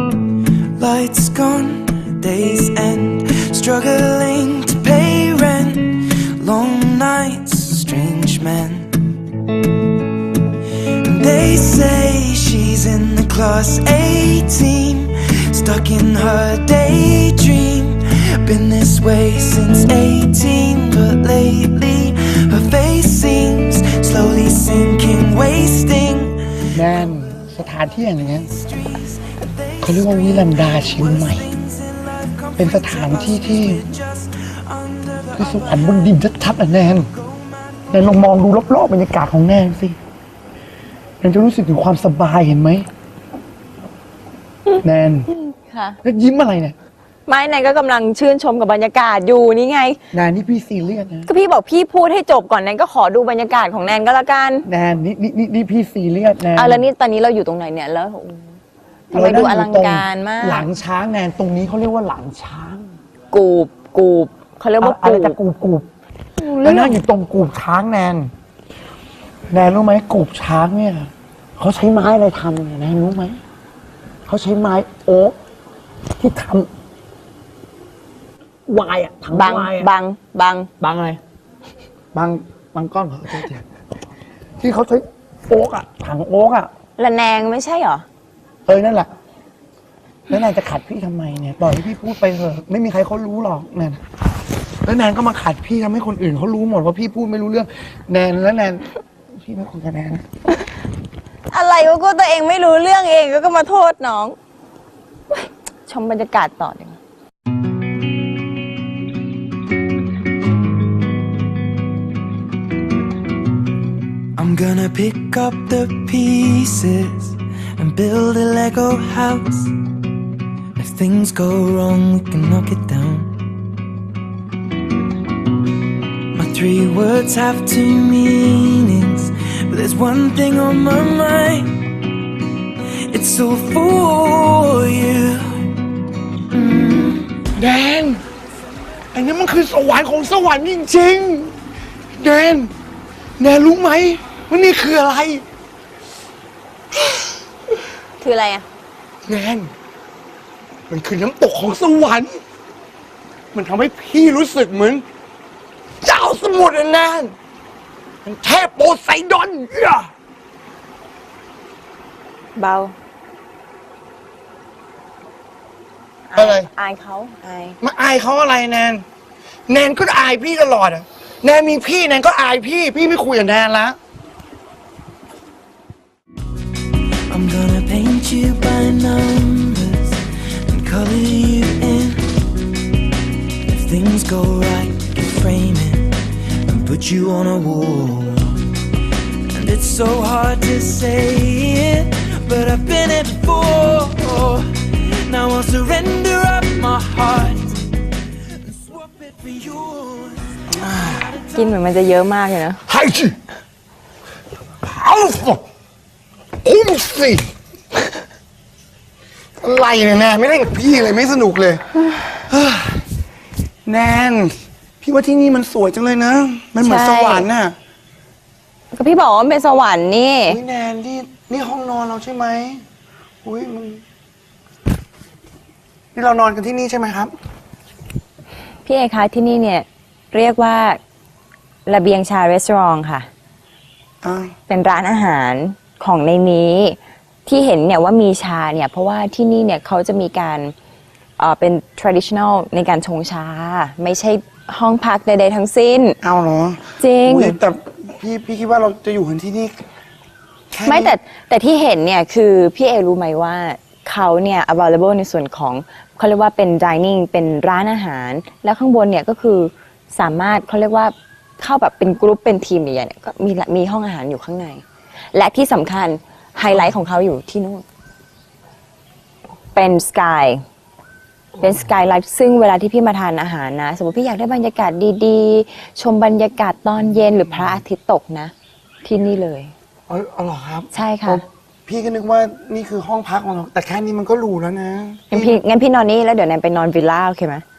Lights gone, days end, struggling to pay rent, long nights, strange men. They say she's in the class 18, stuck in her daydream. Been this way since 18, but lately her face seems slowly sinking, wasting. แนนสถานที่แห่งนี้เขาเรียกว่าวิลันดาเชียงใหม่ เป็นสถานที่ที่คือสวรรค์บนดินชัดๆอะแนนแนนลองมองดูรอบๆบรรยากาศของแนนสิแนนจะรู้สึกถึงความสบายเห็นไหมแนนค่ะแล้วยิ้มอะไรเนี่ย ไม่นายก็กำลังชื่นชมกับบรรยากาศอยู่นี่ไงแนนนี่พี่ซีเรียสนะก็พี่บอกพี่พูดให้จบก่อนแนนก็ขอดูบรรยากาศของแนนก็แล้วกันแนนนี่นี่นี่นี่พี่ซีเรียสแนนอะแล้วนี่ตอนนี้เราอยู่ตรงไหนเนี่ยแล้วโอ้โหทำไมดูอลังการมากหลังช้างแนนตรงนี้เขาเรียกว่าหลังช้างกูบกูบเขาเรียกว่าอะกูไรจะบกูบกูบแล้วนั่งอยู่ตรงกูบช้างแนนแนนรู้ไหมกูบช้างเนี่ยเขาใช้ไม้อะไรทำเนี่ยแนนรู้ไหมเขาใช้ไม้โอ๊กที่ทำ วายอะถังบังวายอะบังบังบังอะไรบังบังก้อนเหรอโทษทีที่เขาใช้โอ๊กอะถังโอ๊กอะละแนงไม่ใช่เหรอ เออนั่นแหละแล้วแนนจะขัดพี่ทำไมเนี่ยปล่อยให้พี่พูดไปเถอะไม่มีใครเขารู้หรอกแนนแล้วแนนก็มาขัดพี่ทำให้คนอื่นเขารู้หมดว่าพี่พูดไม่รู้เรื่อง แนนแล้วแนนพี่ไม่คุยกับแนนนะอะไรวะก็ตัวเองไม่รู้เรื่องเองก็ก็มาโทษน้องเว้ยชมบรรยากาศต่อดีกว่ I'm gonna pick up the pieces and build a Lego house. If things go wrong, we can knock it down. My three words have two meanings, but there's one thing on my mind. It's all for you. Mm. Dan, แดนอันนี้มันคือสวรรค์ของสวรรค์จริงๆ แดน แนนรู้ไหม ว่านี่คืออะไร คืออะไรอะ แนน มันคือน้ำตกของสวรรค์ มันทำให้พี่รู้สึกเหมือน เจ้าสมุทรอะแนน มันเทพโปไซดอนเหี้ยเบาอะไร อายเขาอาย มาอายเขาอะไรแนน แนนก็อายพี่ตลอดอะแนนมีพี่แนนก็อายพี่ พี่ไม่คุยกับแนนละ go right, we can frame it and put you on a wall. And it's so hard to say it, but I've been it before. Now I'll surrender up my heart and swap it for yours. กินเหมือนมันจะเยอะมากเลยนะให้สิเอาสิอุ้มสิอะไรเนี่ยแนนไม่ได้กับพี่เลยไม่สนุกเลยเฮ้ย แนน พี่ว่าที่นี่มันสวยจังเลยนะ มันเหมือนใช่สวรรค์น่ะก็พี่บอกว่ามันเป็นสวรรค์นี่ อุ้ยแนนนี่นี่ห้องนอนเราใช่ไหมอุ้ยมึงนี่เรานอนกันที่นี่ใช่ไหมครับ พี่เอคะที่นี่เนี่ย เรียกว่าระเบียงชารีสอร์ทค่ะ อ่าเป็นร้านอาหารของในนี้ ที่เห็นเนี่ยว่ามีชาเนี่ย เพราะว่าที่นี่เนี่ยเขาจะมีการ เอ่อเป็น traditional ในการชงชา ไม่ใช่ห้องพักใดๆทั้งสิ้น เอาเหรอจริง อุ๊ยแต่พี่พี่คิดว่าเราจะอยู่กันที่นี่ค่นี้ไม่แต่แต่ที่เห็นเนี่ยคือพี่เอรู้ไหมว่าเขาเนี่ย available ในส่วนของเขาเรียกว่าเป็น dining เป็นร้านอาหาร แล้วข้างบนเนี่ยก็คือสามารถเขาเรียกว่าเข้าแบบเป็นกรุ๊ปเป็นทีมใหญ่ๆเนี่ยก็มีมีห้องอาหารอยู่ข้างใน และที่สำคัญไฮไลท์ของเขาอยู่ที่นู่นเป็นสกาย เป็นสกายไลท์ซึ่งเวลาที่พี่มาทานอาหารนะ สมมติพี่อยากได้บรรยากาศดีๆ ชมบรรยากาศตอนเย็นหรือพระอาทิตย์ตกนะ ที่นี่เลยอ๋ออ๋อเหรอครับใช่ค่ะอ๋อพี่ก็นึกว่านี่คือห้องพักของเราแต่แค่นี้มันก็หรูแล้วนะงั้นพี่งั้นพี่นอนนี่แล้วเดี๋ยวแนนไปนอนวิลล่าโอเคไหม